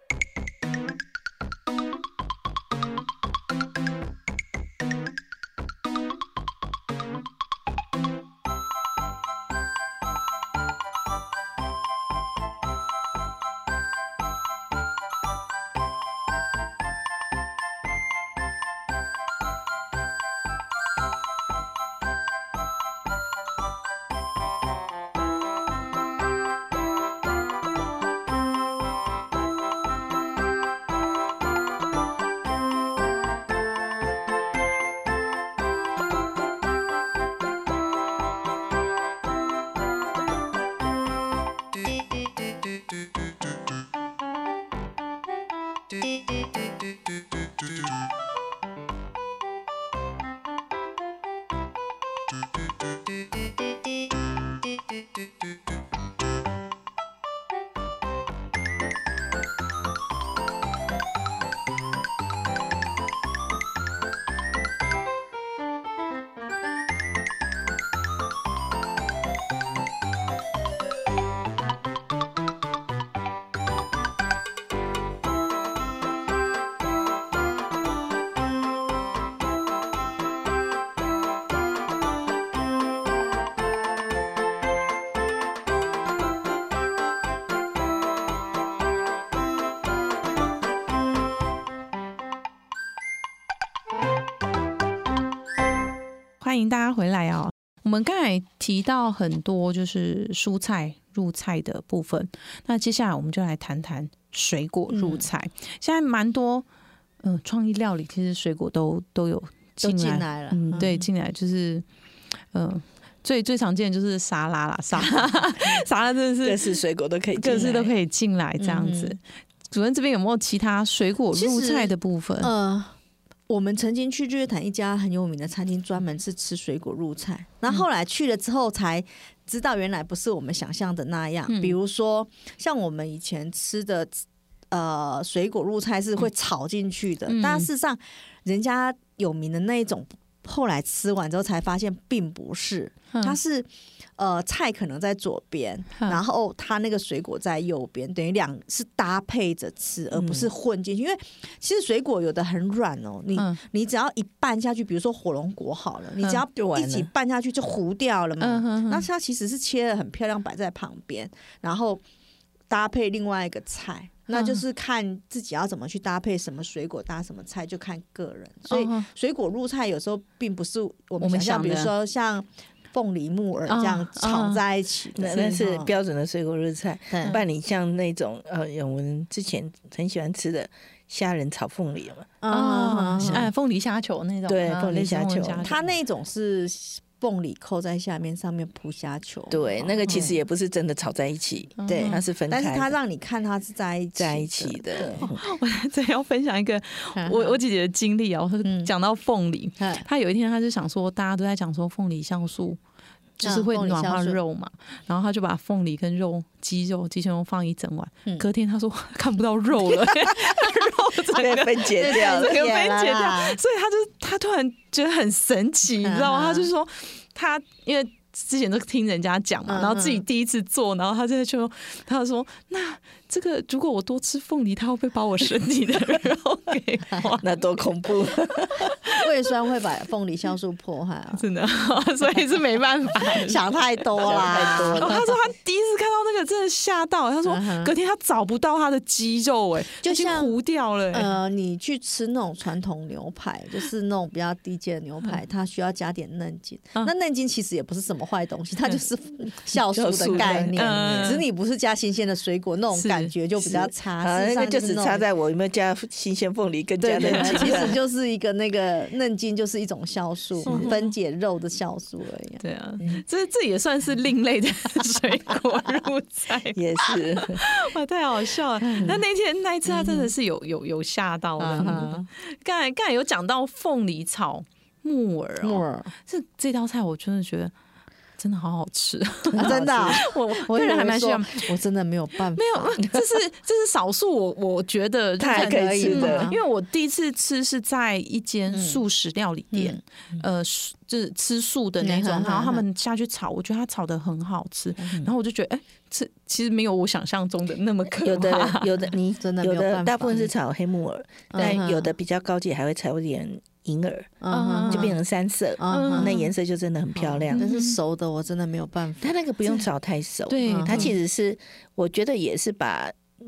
欢迎大家回来哦。我们刚才提到很多就是蔬菜入菜的部分，那接下来我们就来谈谈水果入菜。嗯现在蛮多嗯、呃创意料理，其实水果都都有都进进来，来了，嗯，对，进来就是嗯、呃最最常见的就是沙拉啦，沙拉 沙拉真的各是式水果都可以进 来，各式都可以进来这样子。嗯主任这边有没有其他水果其入实菜的部分？呃，我们曾经去日月潭一家很有名的餐厅，专门是吃水果入菜。嗯那后来去了之后才知道，原来不是我们想象的那样。嗯比如说，像我们以前吃的。呃，水果入菜是会炒进去的，嗯但事实上，人家有名的那一种，后来吃完之后才发现并不是，嗯它是呃菜可能在左边，嗯然后它那个水果在右边，等于两是搭配着吃，而不是嗯混进去。因为其实水果有的很软哦，你、嗯你只要一拌下去，比如说火龙果好了，你只就要完一起了拌下去就糊掉了嘛。嗯哼哼那它其实是切的很漂亮，摆在旁边，然后搭配另外一个菜。嗯那就是看自己要怎么去搭配什么水果搭什么菜，就看个人。所以嗯哼水果入菜有时候并不是我我们们想象，想比如的说像凤梨木耳啊这样啊炒在一起的那那是哈标准的水果日菜。对不然你像那种呃，有我们之前很喜欢吃的虾仁炒凤梨嘛，啊啊，，哎，凤梨虾球那种，对嗯凤梨类似虾球它 那种是凤梨扣在下面，上面铺虾球。对，那个其实也不是真的炒在一起，对它是分开嗯但的，是它让你看它是在一起在一起的。这要分享一个 我我姐姐的经历啊，我嗯讲到凤梨，嗯她有一天她就想说，大家都在讲说凤梨酵素。就是会嗯凤梨暖化酵素肉嘛，然后她就把凤梨跟肉、鸡肉、鸡胸肉放一整晚。嗯隔天她说 看不到肉了， 肉整被个分解掉了整，个分解解掉了 啦，所以他就他突然觉得很神奇，你知道吗？嗯嗯他就说他因为。之前都听人家讲嘛，嗯然后自己第一次做，然后他就说，他就说，那这个如果我多吃凤梨，它会不会把我身体的 肉给化？，那多恐怖！啊胃酸会把凤梨酵素破坏 啊真的， 所以是没办 法。想太多啦，想太多然后他说他第一次看到那个，真的吓到。他说嗯哼隔天他找不到他的肌肉、哎，就已经像糊掉了、哎呃，你去吃那种传统牛排，就是那种比较低阶的牛排，它需要加点嫩筋。嗯那嫩筋其实也不是什么坏东西，它嗯就是酵素的概念，嗯只是你不是加新鲜的水果，那种是感觉就比较差。啊，事那实个上就就是只那差种在我有没有加新鲜凤梨，更加对的对对，其其实啊就是一个那个嫩筋，就是一种酵素嘛是，分解肉的酵素而 已。对啊，嗯这这也算是另类的 水果入菜也是 哇，太好笑了！那那天那一次，他真的是有有有吓到嗯的。刚才刚才有讲到凤梨炒木耳木哦，耳，这这道菜我真的觉得真的好好吃，啊真的啊，我 我个人还蛮喜喜欢。欢没，我真的没有办法，有， 这是这是少数我我觉得它还就是可以吃嗯的因。为我第一次吃是在一间嗯素食料理店，呃，素就是吃素的那嗯种，哼然后他哼们下去炒，我觉得它炒的很好吃，然后我就觉得，哎、这其实没有我想象中的那么可怕。有的人有的你真的没有有办的法大部分是炒黑木耳，但嗯哼有的比较高级还会炒一点银耳，嗯嗯就变成三色，嗯嗯那颜色就真的很漂亮。但是熟的我真的没有办法。它那个不用炒太熟，对嗯它对其实是我觉得也是把